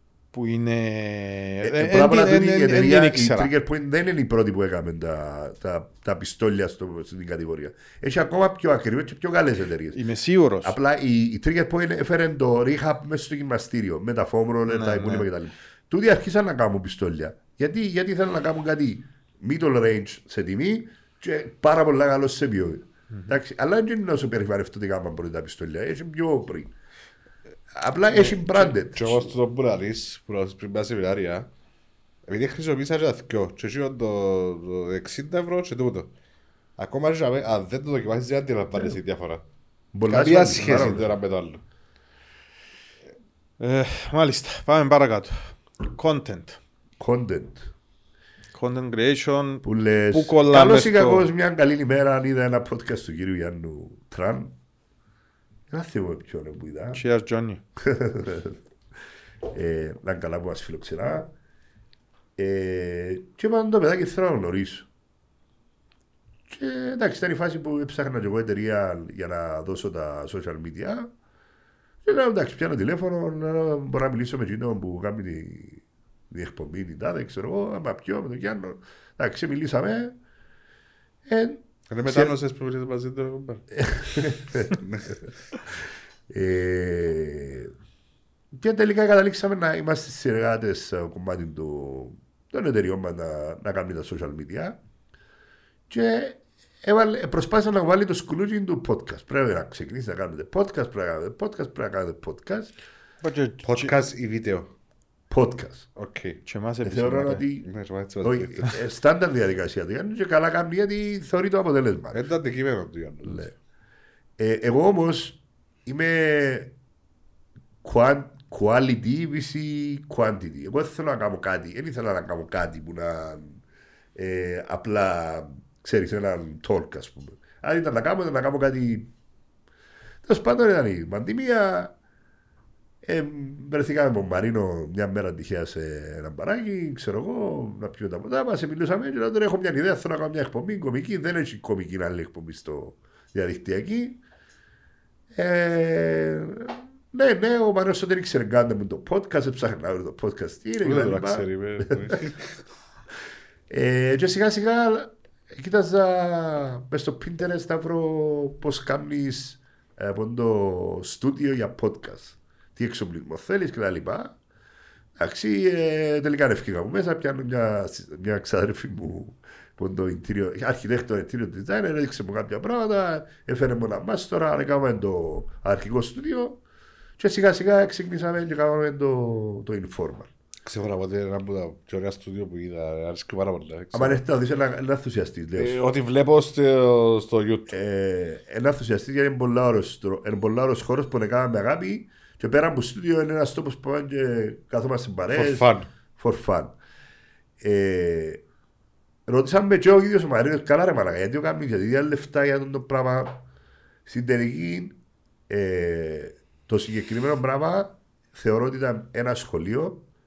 που είναι. Ε, Ε, Πολλά πολλά εν- τούτη εν- η εν- εταιρεία, Δεν η ήξερα. Trigger Point δεν είναι η πρώτη που έκαμε τα, τα, τα πιστόλια στο, στην κατηγορία. Έχει ακόμα πιο ακριβές και πιο καλές εταιρείες. Είμαι σίγουρος. Απλά η, η Trigger Point έφερε το rehab μέσα στο γυμναστήριο με τα foam roller, Ναι, τα υπόλοιπα ναι. κτλ. Τούτοι αρχίσαν να κάνουν πιστόλια. Γιατί, γιατί θέλουν να κάνουν κάτι middle range σε τιμή και πάρα πολλά καλό σε ποιότητα. Εντάξει, αλλά δεν είναι όσο περηφανευτώ ότι κάνουν πρώτα τα πιστόλια. Έχει πιο πριν. Απλά έχει branded. Και εγώ στο που λαρείς, που λαρείς πριν πάει σε σεμινάρια, επειδή χρησιμοποίησα και τα δυο, και εσύ το το 60 ευρώ και τούτο. Ακόμα και να- αν δεν το δοκιμάσεις δεν αντιλαμβάνεσαι η διαφορά. Πολλά Καμία σημαντικά, πάρα σχέση πολλά. το ένα με το άλλο. Ε, μάλιστα, πάμε παρακάτω. Content. Content. Content creation. Που λες, Πού κολλάμε καλώς ή στο- κακώς μια καλή ημέρα αν είδα ένα podcast του κύριου Γιάννου Τραν. Δεν θυμάμαι ποιον είναι που είδα. Cheers, Johnny. Ε, να είναι καλά που μας φιλοξενά. Ε, και είπαν το παιδάκι θέλω να γνωρίσω. Και εντάξει, ήταν η φάση που έψαχνα και εγώ εταιρεία για να δώσω τα social media. Και λέω εντάξει, πιάνω τηλέφωνο, να μπορώ να μιλήσω με εκείνον που κάνει τη, την εκπομπή, την τάδε, ξέρω εγώ, άμα πιω με τον Γιάννο. Εντάξει, μιλήσαμε. Ε, Είναι μετάνοσες που βρίσκεται μαζί του. Ε, και τελικά καταλήξαμε να είμαστε συνεργάτε στο κομμάτι του, των εταιριών μας να, να κάνουμε τα social media. Και έβαλε, προσπάθησε να βάλει το σκουλούτσι του podcast. Πρέπει να ξεκινήσει να κάνετε podcast, πρέπει να κάνετε podcast, πρέπει να κάνετε podcast. Podcast ή βίντεο. Podcast. Οκ. Και εμάς Ε, επίσης, θεωρώ μωρέ. ότι. Ναι, σου έτσι Όχι, ε, στάνταρ διαδικασία του Γιάννου και καλά κάνει γιατί θεωρεί το αποτέλεσμα. Είναι το αντικείμενο του Γιάννου. Ναι. Ε, εγώ όμως είμαι quan- quality vs quantity. Εγώ δεν θέλω να κάνω κάτι. Δεν ήθελα να κάνω κάτι που να ε, απλά ξέρεις έναν talk, ας πούμε. Αν ήταν να κάνω, ήταν να κάνω κάτι. Τέλος πάντων ήταν η πανδημία. Ε, βρεθήκαμε με τον Μαρίνο μια μέρα τυχαία σε ένα μπαράκι, ξέρω εγώ, να πιούμε τα ποτά μας. Μιλούσαμε και λέω τώρα έχω μια ιδέα. Θέλω να κάνω μια εκπομπή κομική. Δεν έχει κομική άλλη εκπομπή στο διαδικτυακή. Ε, ναι, ναι, ο Μαρίνος δεν ήξερε καν μου το podcast, έψαχνε να βρει το podcast τι είναι. Δεν το κτλ. ξέρει. με- Ε, και σιγά σιγά κοίταζα μες στο Pinterest να βρω πώς κάνεις ε, από το στούντιο για podcast. Τι εξοπλισμό θέλεις και τα λοιπά. Εντάξει, ε, τελικά ρευκήκα μου μέσα, πιάνω μια, μια ξαδέρφη μου που είναι το interior, αρχιτέκτο interior designer, έδειξε μου κάποια πράγματα, έφερε μου ένα μάστορα, έκαναμε το αρχικό στούντιο και σιγά σιγά ξεκινήσαμε και κάναμε το, το informal. Ξέρω από ότι είναι ένα από τα πιο ωραία στούντιο που είδα. Αρέσκει πάρα πολύ. ξέρω. Αν έρθει να δεις ένα, ένα ενθουσιαστής, λέω. Ε, Ό,τι βλέπω στο στο YouTube. ε, ένα ενθουσιαστή γιατί είναι πολλά ωραίος τρο- είναι πολλά ωραίος χώρος που έκαναμε με αγάπη και πέρα από το στούντιο είναι ένας τόπος που πάμε και καθόμαστε παρέες For fun. for fun. Ε, ρωτήσαμε και ο ίδιος ο Μαρίνος καλά ρε μαλάκα γιατί ο κάνεις γιατί δίνει λεφτά για αυτό το πράγμα στην τελική ε, το συγκεκριμένο πράγμα θεωρώ ότι ήταν ένα σχολείο που πέντε-